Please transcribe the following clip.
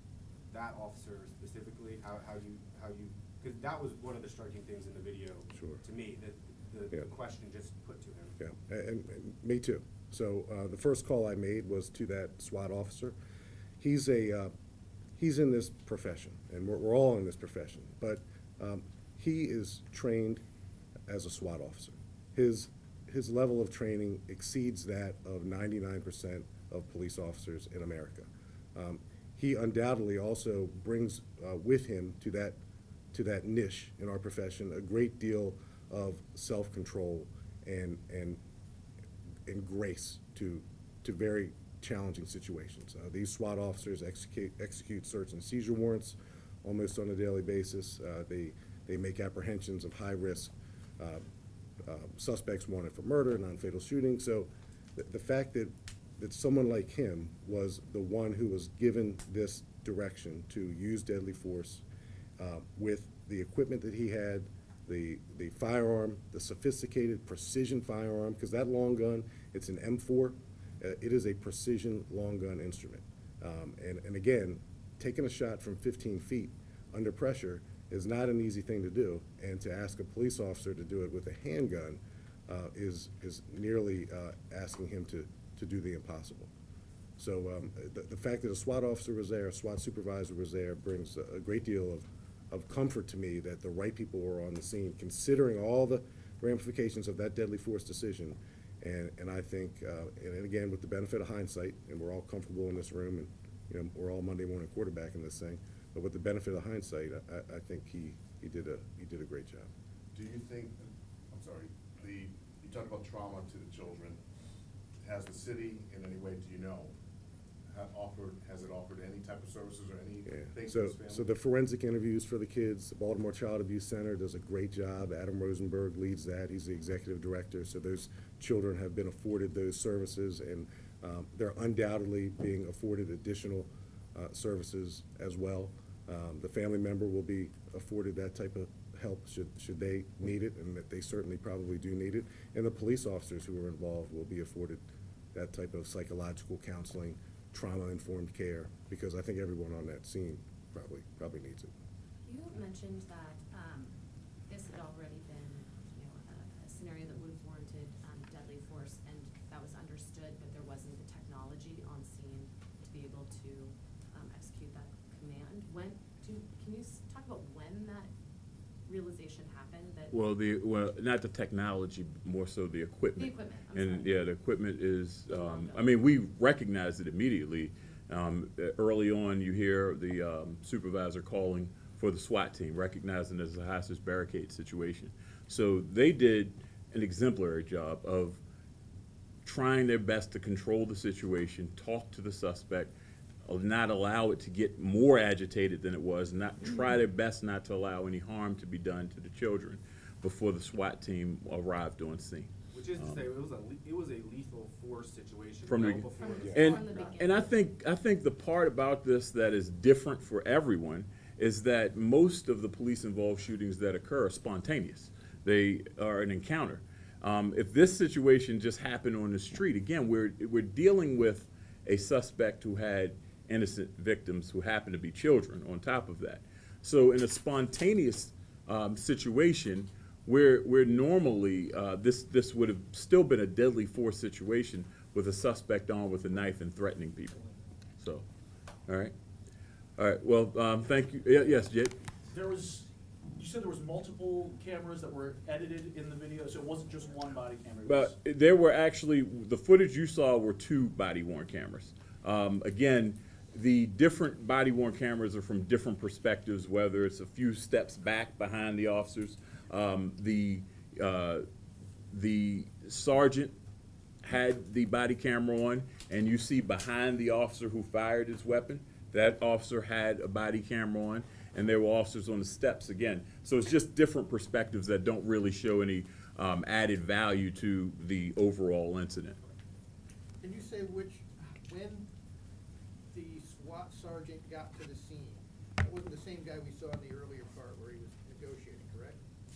that officer specifically, how, how you, how you, because that was one of the striking things in the video. Sure. To me, that the, Yeah. the question just put to him. Yeah, a- and, and me too. So, uh, the first call I made was to that SWAT officer. He's a, uh, he's in this profession, and we're, we're all in this profession, but, um, he is trained as a SWAT officer. His, his level of training exceeds that of ninety-nine percent of police officers in America. Um, he undoubtedly also brings, uh, with him to that, to that niche in our profession, a great deal of self-control and, and, and grace to, to very challenging situations. Uh, these SWAT officers execute, execute search and seizure warrants almost on a daily basis. Uh, they, they make apprehensions of high-risk, uh, uh, suspects wanted for murder, non-fatal shooting. So the, the fact that, that someone like him was the one who was given this direction to use deadly force uh, with the equipment that he had, the, the firearm, the sophisticated precision firearm, because that long gun, it's an M4, uh, it is a precision long gun instrument. Um, and, and again, taking a shot from fifteen feet under pressure is not an easy thing to do, and to ask a police officer to do it with a handgun uh, is, is nearly uh, asking him to, to do the impossible. So um, the, the fact that a SWAT officer was there, a SWAT supervisor was there, brings a, a great deal of, of comfort to me that the right people were on the scene, considering all the ramifications of that deadly force decision. And, and I think, uh, and again, with the benefit of hindsight, and we're all comfortable in this room, and, you know, we're all Monday morning quarterbacking this thing, but with the benefit of hindsight, I, I- think he, he did a, he did a great job. Do you think, I'm sorry, the, you talked about trauma to the children. Has the city in any way, do you know, have offered, has it offered any type of services or Yeah, anything to so, this family? so the forensic interviews for the kids, the Baltimore Child Abuse Center does a great job. Adam Rosenberg leads that, he's the executive director, so those children have been afforded those services, and um, they're undoubtedly being afforded additional uh, services as well. Um, The family member will be afforded that type of help should, should they need it, and that they certainly probably do need it. And the police officers who are involved will be afforded that type of psychological counseling, trauma-informed care, because I think everyone on that scene probably, probably needs it. You mentioned that, um, this had already been, you know, a, a scenario that would have warranted, um, deadly force, and that was understood, but there wasn't the technology on scene to be able to, um, execute that command. When, do, can you s- talk about when that realization happened, that? Well, the, well, not the technology, more so the equipment. The equipment, I'm And, sorry. yeah, the equipment is, um, I mean, we recognized it immediately. Um, early on, you hear the, um, supervisor calling for the SWAT team, recognizing it as a hostage barricade situation. So they did an exemplary job of trying their best to control the situation, talk to the suspect, uh, not allow it to get more agitated than it was, not try their best not to allow any harm to be done to the children before the SWAT team arrived on scene. Which is to say, it was a, it was a lethal force situation From well the- before. From the- the- And, From the beginning. and I think, I think the part about this that is different for everyone is that most of the police-involved shootings that occur are spontaneous. They are an encounter. Um, if this situation just happened on the street, again, we're, we're dealing with a suspect who had innocent victims who happen to be children on top of that. So in a spontaneous, um, situation, where, where normally, uh, this, this would have still been a deadly force situation with a suspect on with a knife and threatening people. So, all right. All right, well, um, thank you. Yeah, yes, Jake? There was, you said there was multiple cameras that were edited in the video, so it wasn't just one body camera? But there were actually, the footage you saw were two body worn cameras. Um, again, the different body worn cameras are from different perspectives, whether it's a few steps back behind the officers. Um, the, uh, the sergeant had the body camera on, and you see behind the officer who fired his weapon, that officer had a body camera on, and there were officers on the steps again. So it's just different perspectives that don't really show any um, added value to the overall incident. Can you say which, when the SWAT sergeant got to the scene? That wasn't the same guy we saw in the earlier part where he was negotiating?